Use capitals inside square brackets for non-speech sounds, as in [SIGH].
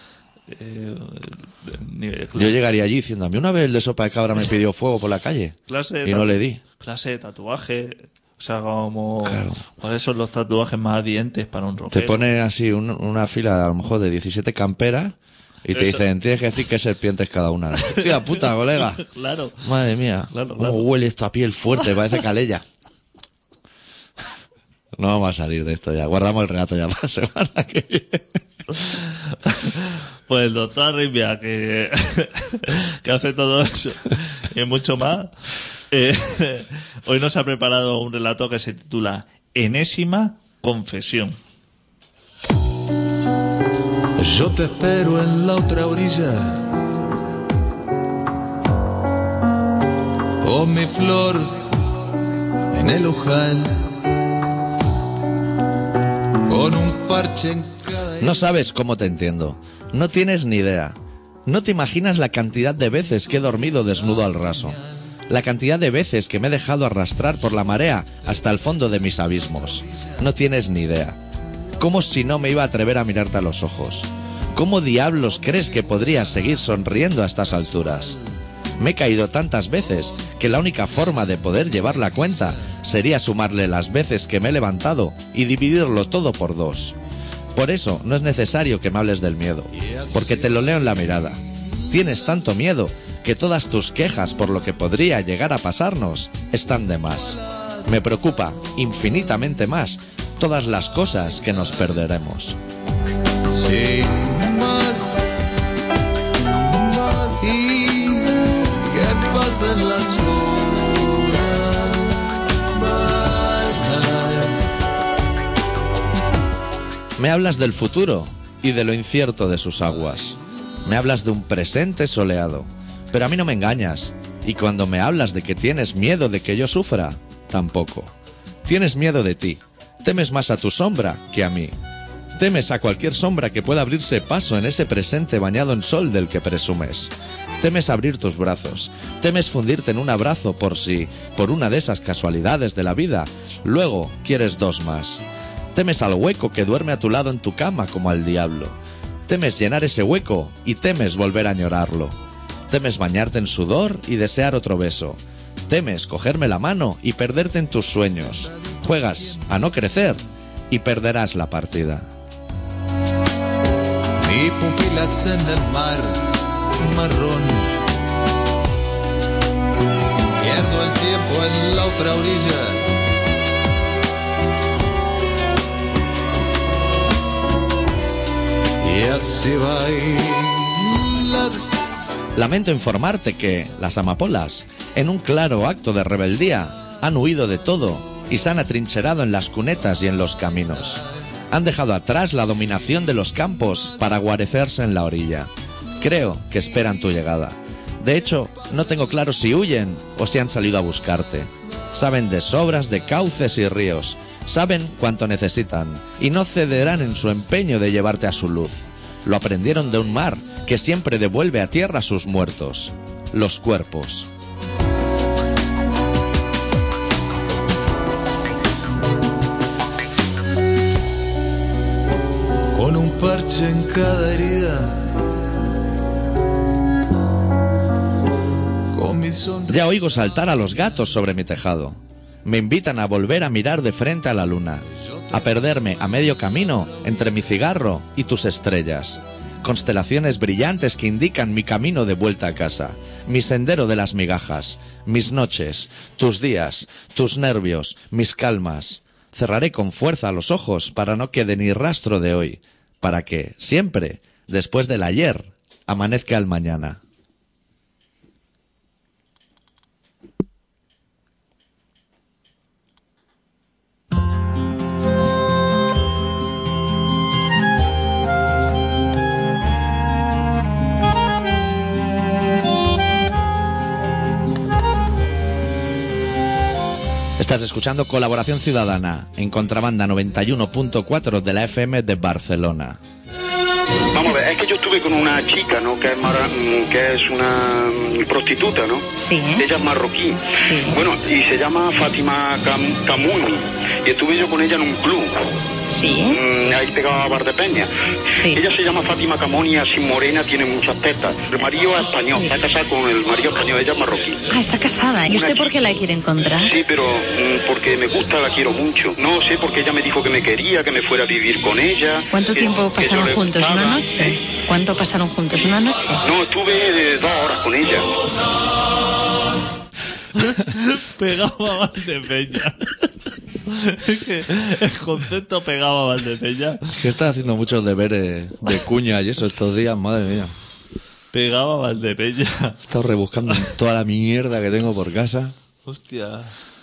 eh, nivel- Yo llegaría allí diciendo, a mí una vez el de sopa de cabra me pidió fuego por la calle. Clase de y no tatu- le di. Clase de tatuaje. O sea, como. Claro. ¿Cuáles son los tatuajes más adientes para un rockero? Te ponen así un- una fila, a lo mejor, de 17 camperas y te Eso. dicen, tienes que decir qué serpientes cada una. Hostia puta, colega. Claro. Madre mía. Claro, cómo claro. huele esta piel fuerte, parece calella. No vamos a salir de esto ya. Guardamos el relato ya para la semana que viene. Pues el doctor Arritmia, que, [LAUGHS] que hace todo eso y mucho más, eh, [LAUGHS] hoy nos ha preparado un relato que se titula Enésima Confesión. Yo te espero en la otra orilla. Oh, mi flor, en el ojal. Con un parche en cada... No sabes cómo te entiendo. No tienes ni idea. No te imaginas la cantidad de veces que he dormido desnudo al raso. La cantidad de veces que me he dejado arrastrar por la marea hasta el fondo de mis abismos. No tienes ni idea. ¿Cómo si no me iba a atrever a mirarte a los ojos? ¿Cómo diablos crees que podrías seguir sonriendo a estas alturas? Me he caído tantas veces que la única forma de poder llevar la cuenta sería sumarle las veces que me he levantado y dividirlo todo por dos. Por eso no es necesario que me hables del miedo, porque te lo leo en la mirada. Tienes tanto miedo que todas tus quejas por lo que podría llegar a pasarnos están de más. Me preocupa infinitamente más todas las cosas que nos perderemos. Sí, más. Y que pasan las horas. Bajar. Me hablas del futuro y de lo incierto de sus aguas. Me hablas de un presente soleado, pero a mí no me engañas. Y cuando me hablas de que tienes miedo de que yo sufra, tampoco. Tienes miedo de ti. Temes más a tu sombra que a mí. Temes a cualquier sombra que pueda abrirse paso en ese presente bañado en sol del que presumes. Temes abrir tus brazos. Temes fundirte en un abrazo por si, por una de esas casualidades de la vida, luego quieres dos más. Temes al hueco que duerme a tu lado en tu cama como al diablo. Temes llenar ese hueco y temes volver a añorarlo. Temes bañarte en sudor y desear otro beso. Temes cogerme la mano y perderte en tus sueños. Juegas a no crecer y perderás la partida. Mi pupilas en el mar marrón. Pierdo el tiempo en la otra orilla. Y así bailar. Lamento informarte que las amapolas, en un claro acto de rebeldía, han huido de todo y se han atrincherado en las cunetas y en los caminos. Han dejado atrás la dominación de los campos para guarecerse en la orilla. Creo que esperan tu llegada. De hecho, no tengo claro si huyen o si han salido a buscarte. Saben de sobras de cauces y ríos, saben cuánto necesitan y no cederán en su empeño de llevarte a su luz. Lo aprendieron de un mar que siempre devuelve a tierra sus muertos, los cuerpos. con un parche en cada herida. Con mi sonrisa. Ya oigo saltar a los gatos sobre mi tejado. Me invitan a volver a mirar de frente a la luna, a perderme a medio camino entre mi cigarro y tus estrellas. Constelaciones brillantes que indican mi camino de vuelta a casa, mi sendero de las migajas, mis noches, tus días, tus nervios, mis calmas. Cerraré con fuerza los ojos para no quede ni rastro de hoy, para que, siempre, después del ayer, amanezca el mañana. Estás escuchando Colaboración Ciudadana en Contrabanda 91.4 de la FM de Barcelona. Vamos a ver, es que yo estuve con una chica, ¿no? Que es, mara- mm, que es una mm, prostituta, ¿no? Sí. Ella es marroquí. Bueno, y se llama Fátima Cam- Camuni. Y estuve yo con ella en un club. Sí. Mm, ahí pegaba a Bar de Peña. Ella se llama Fátima Camoni, así morena, tiene muchas tetas. El marido es español, está casada con el marido español, ella es marroquí. Ah, está casada. ¿Y usted por qué la quiere encontrar? Sí, pero mm, porque me gusta, la quiero mucho. No sé, porque ella me dijo que me quería, que me fuera a vivir con ella. ¿Cuánto que- tiempo que yo pasaron le juntos? ¿Una gustaba. noche? ¿Cuánto pasaron juntos? ¿Una noche? No, estuve eh, dos horas con ella. Pegaba a Valdepeña. [LAUGHS] Es que el concepto pegaba a Valdepeña. Es que estás haciendo muchos deberes de cuña y eso estos días, madre mía. Pegaba a Valdepeña. He estado rebuscando toda la mierda que tengo por casa. Hostia.